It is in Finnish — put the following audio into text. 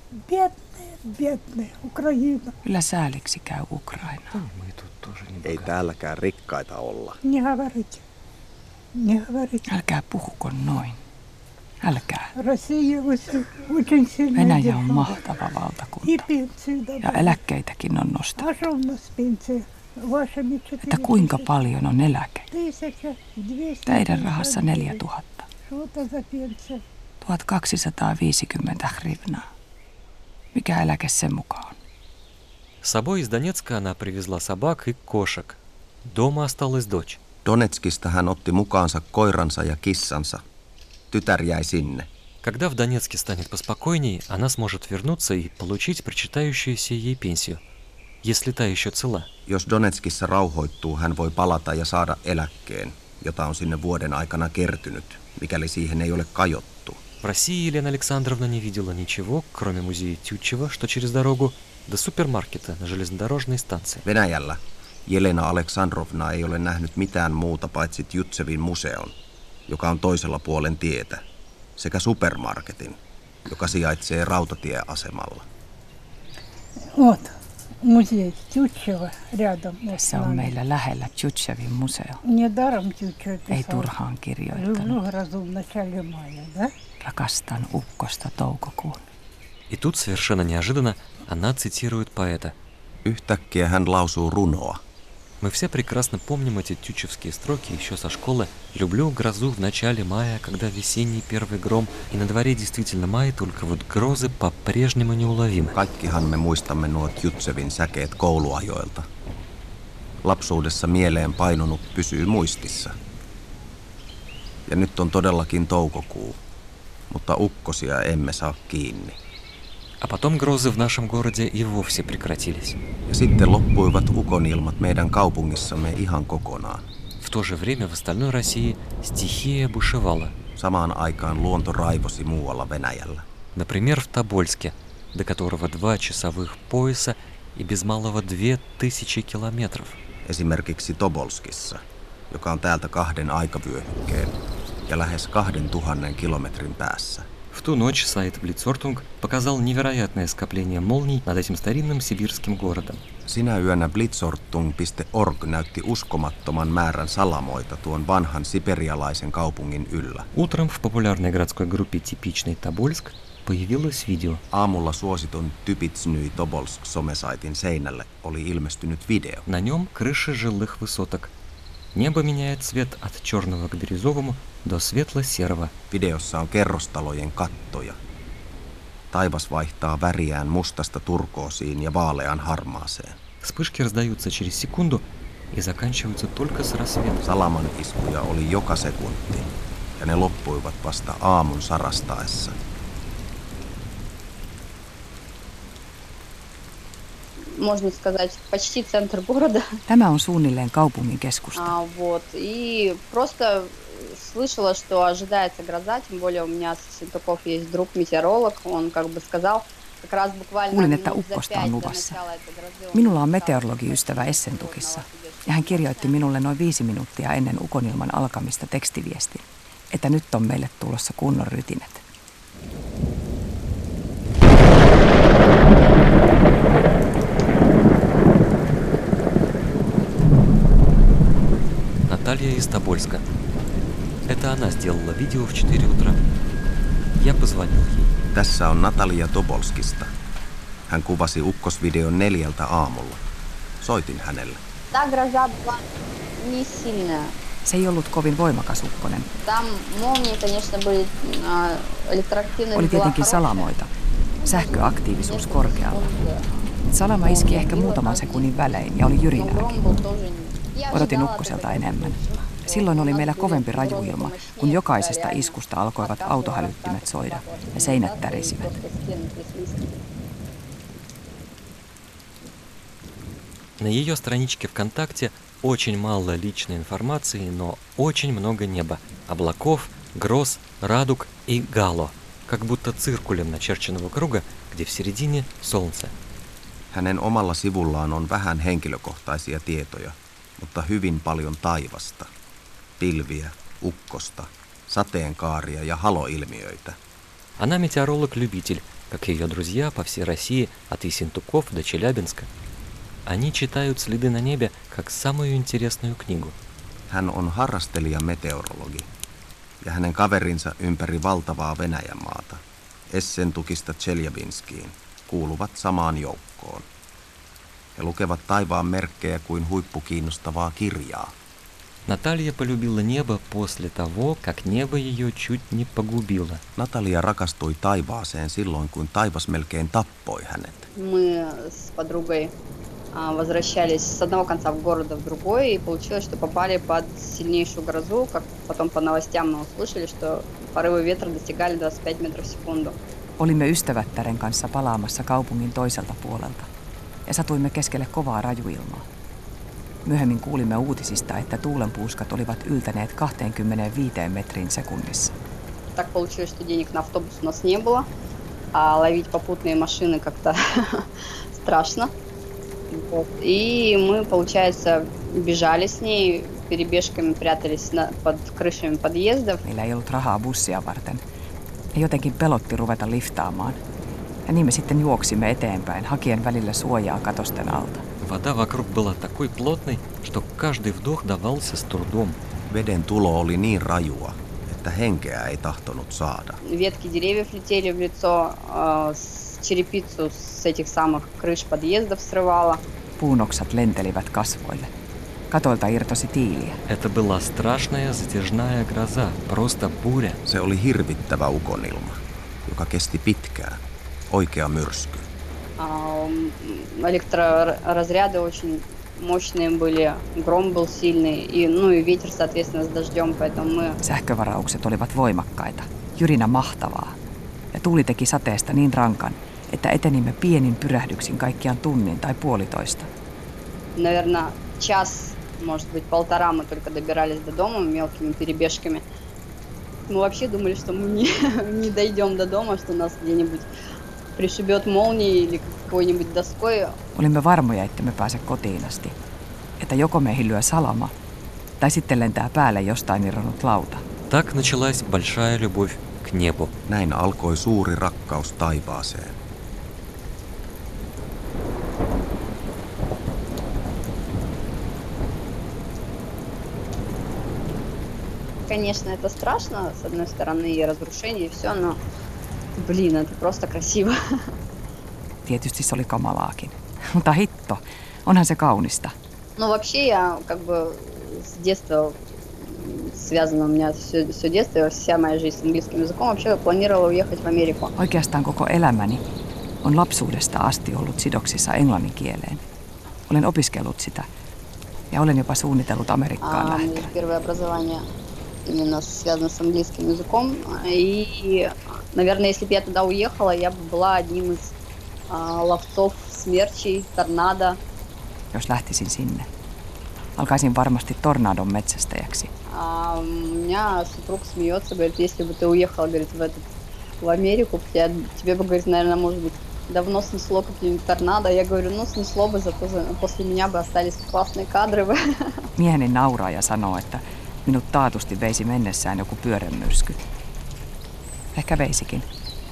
Бедные, Vietne, Ukraina. Kyllä sääliksi käy Ukraina. Ei täälläkään rikkaita olla. Не говорите. Не говорите. Älkää puhuko noin. Älkää. Россия очень- сильная Venäjä on mahtava valtakunta. Ja eläkkeitäkin on nostettu. Että kuinka paljon on eläke? Teidän rahassa 4000. 1250 hrivnaa. Mikä eläke sen mukaan? С собой из Донецка она привезла собак и кошек. Дома осталась дочь. Hän otti mukaansa koiransa ja kissansa. Tytär jäi sinne. Когда в Донецке станет поспокойней, она сможет вернуться и получить причитающуюся ей пенсию, если та еще цела. Jos Donetskissa rauhoittuu, hän voi palata ja saada eläkkeen, jota on sinne vuoden aikana kertynyt, mikäli siihen ei ole kajottu. В России Елена Александровна не видела ничего, кроме музея Тютчева, что через дорогу, до супермаркета на железнодорожной станции. Venäjällä Елена Александровна ei ole nähnyt mitään muuta paitsi Tjutsevin museon, joka on toisella puolen tietä, sekä supermarketin, joka sijaitsee rautatieasemalla. Вот, музей Тютчева рядом. Se on meillä lähellä Tjutsevin museo. Недаром Тютчев Ei turhaan kirjoittanut. В начале мая, да? Rakastan ukkosta toukokuun. И тут совершенно неожиданно она цитирует поэта. Yhtäkkiä hän lausuu runoa. Мы все прекрасно помним эти тючевские строки еще со школы. «Люблю грозу в начале мая, когда весенний первый гром, и на дворе действительно май, только вот грозы по-прежнему неуловимы». Kaikkihan me muistamme nuo Jutsevin säkeet kouluajoilta. Lapsuudessa mieleen painunut pysyy muistissa. Ja nyt on todellakin toukokuu mutta ukkosia emme saa kiinni. А потом грозы в нашем городе и вовсе прекратились. Ja sitten loppuivat ukonilmat meidän kaupungissamme ihan kokonaan. В то же время в остальной России стихия бушевала. Samaan aikaan luonto raivosi muualla Venäjällä. Например, в Тобольске, до которого два часовых пояса и без малого две тысячи километров. Esimerkiksi Tobolskissa, joka on täältä kahden aikavyöhykkeen ja lähes 2000 kilometrin päässä. В ту ночь сайт Блицортунг показал невероятное скопление молний над этим старинным сибирским городом. Sinä yönä blitzortung.org näytti uskomattoman määrän salamoita tuon vanhan siperialaisen kaupungin yllä. Утром в популярной городской группе «Типичный Тобольск» появилось видео. Aamulla suositun Typitsnyi Tobolsk somesaitin seinälle oli ilmestynyt video. На нем крыши жилых высоток – Небо меняет цвет от черного к бирюзовому до светло-серого. Videossa on kerrostalojen kattoja. Taivas vaihtaa väriään mustasta turkoosiin ja vaalean harmaaseen. Вспышки раздаются через секунду и заканчиваются только с рассветом. Salaman iskuja oli joka sekunti, ja ne loppuivat vasta aamun sarastaessa. можно сказать, почти центр города. Tämä on suunnilleen kaupungin keskusta. А, вот. И просто э, слышала, что ожидается гроза, тем более у меня с Сентуков есть друг метеоролог, он как бы сказал, Kuulin, että ukkosta on luvassa. Minulla on meteorologiystävä Essentukissa, ja hän kirjoitti minulle noin viisi minuuttia ennen ukonilman alkamista tekstiviesti, että nyt on meille tulossa kunnon rytinät. Наталья из Тобольска. Это она сделала видео в 4 утра. Я позвонил ей. Tässä on Natalia Tobolskista. Hän kuvasi ukkosvideon neljältä aamulla. Soitin hänelle. Se ei ollut kovin voimakas ukkonen. Oli tietenkin salamoita. Sähköaktiivisuus korkealla. Salama iski ehkä muutaman sekunnin välein ja oli jyrinääkin. Odotin ukkoselta enemmän. Silloin oli meillä kovempi rajuilma, kun jokaisesta iskusta alkoivat autohälyttimet soida ja seinät tärisivät. На ее страничке ВКонтакте очень мало личной информации, но очень много неба, облаков, гроз, радуг и гало, как будто циркулем начерченного круга, где в середине солнце. Hänen omalla sivullaan on vähän henkilökohtaisia tietoja – mutta hyvin paljon taivasta. Pilviä, ukkosta, sateenkaaria ja haloilmiöitä. Она метеоролог-любитель, как ее друзья по всей России от Ессентуков до Челябинска. Они читают следы на небе как самую интересную книгу. Hän on harrastelija meteorologi ja hänen kaverinsa ympäri valtavaa Venäjänmaata, Essentukista Tseljabinskiin, kuuluvat samaan joukkoon ja lukevat taivaan merkkejä kuin huippukiinnostavaa kirjaa. Natalia polubilla neba после того, как небо ее чуть не погубило. Natalia rakastui taivaaseen silloin, kun taivas melkein tappoi hänet. Me, с подругой возвращались с одного конца в города в другой, и получилось, что попали под сильнейшую грозу, как потом по новостям мы услышали, что порывы ветра достигали 25 метров в. Olimme ystävättären kanssa palaamassa kaupungin toiselta puolelta ja satuimme keskelle kovaa rajuilmaa. Myöhemmin kuulimme uutisista, että tuulenpuuskat olivat yltäneet 25 metrin sekunnissa. Так получилось, что денег на автобус у нас не было, а ловить попутные машины как-то страшно. Вот. И мы, получается, бежали с ней, перебежками прятались на, под крышами подъездов. Meillä ei ollut rahaa bussia varten. Ja jotenkin pelotti ruveta liftaamaan – ja niin me sitten juoksimme eteenpäin, hakien välillä suojaa katosten alta. Вода вокруг была такой плотной, что каждый вдох давался с трудом. Veden tulo oli niin rajua, että henkeä ei tahtonut saada. Ветки деревьев летели в лицо, черепицу с этих самых крыш подъездов срывало. Puunoksat lentelivät kasvoille. Katolta irtosi tiiliä. Это была страшная затяжная гроза, просто буря. Se oli hirvittävä ukonilma, joka kesti pitkään. Oikea myrsky. А, Электроразряды очень мощные были, гром был сильный, и, ну и ветер, соответственно, с дождем, поэтому мы Sähkövaraukset olivat voimakkaita, jyrinä mahtavaa. Ja tuuli teki sateesta niin rankan, että etenimme pienin pyrähdyksin kaikkiaan tunnin tai puolitoista. наверное, час, может быть, полтора мы только добирались до дома мелкими перебежками. Мы вообще думали, что мы не, не дойдем до дома, что нас где-нибудь пришибет молнией или какой-нибудь доской. Olimme varmoja, että me pääse kotiin asti. Että joko meihin lyö salama, tai sitten lentää päälle jostain irronnut lauta. Так началась большая любовь к небу. Näin alkoi suuri rakkaus taivaaseen. Конечно, это страшно, с одной стороны, и разрушение, и все, но блин, это просто красиво. Тietysti se oli kamalaakin. Mutta hitto, onhan se kaunista. No, вообще, я как бы с детства связано у меня все, все детство, вся моя жизнь с английским языком. Вообще, я планировала уехать в Америку. Oikeastaan koko elämäni on lapsuudesta asti ollut sidoksissa englannin kieleen. Olen opiskellut sitä ja olen jopa suunnitellut Amerikkaan lähteä. Первое образование именно связано с английским языком. И Наверное, если бы я туда уехала, я бы была одним из а, ловцов смерчей, торнадо. Jos lähtisin sinne, alkaisin varmasti торнадон metsästäjäksi. А у меня супруг смеется, говорит, если бы ты уехала, говорит, в этот в Америку, я, тебе бы, говорит, наверное, может быть, давно снесло какие-нибудь торнадо. Я говорю, ну снесло бы, зато после меня бы остались классные кадры. Mieheni nauraa ja sanoo, että minut taatusti veisi mennessään joku pyörämyrsky. Ehkä veisikin.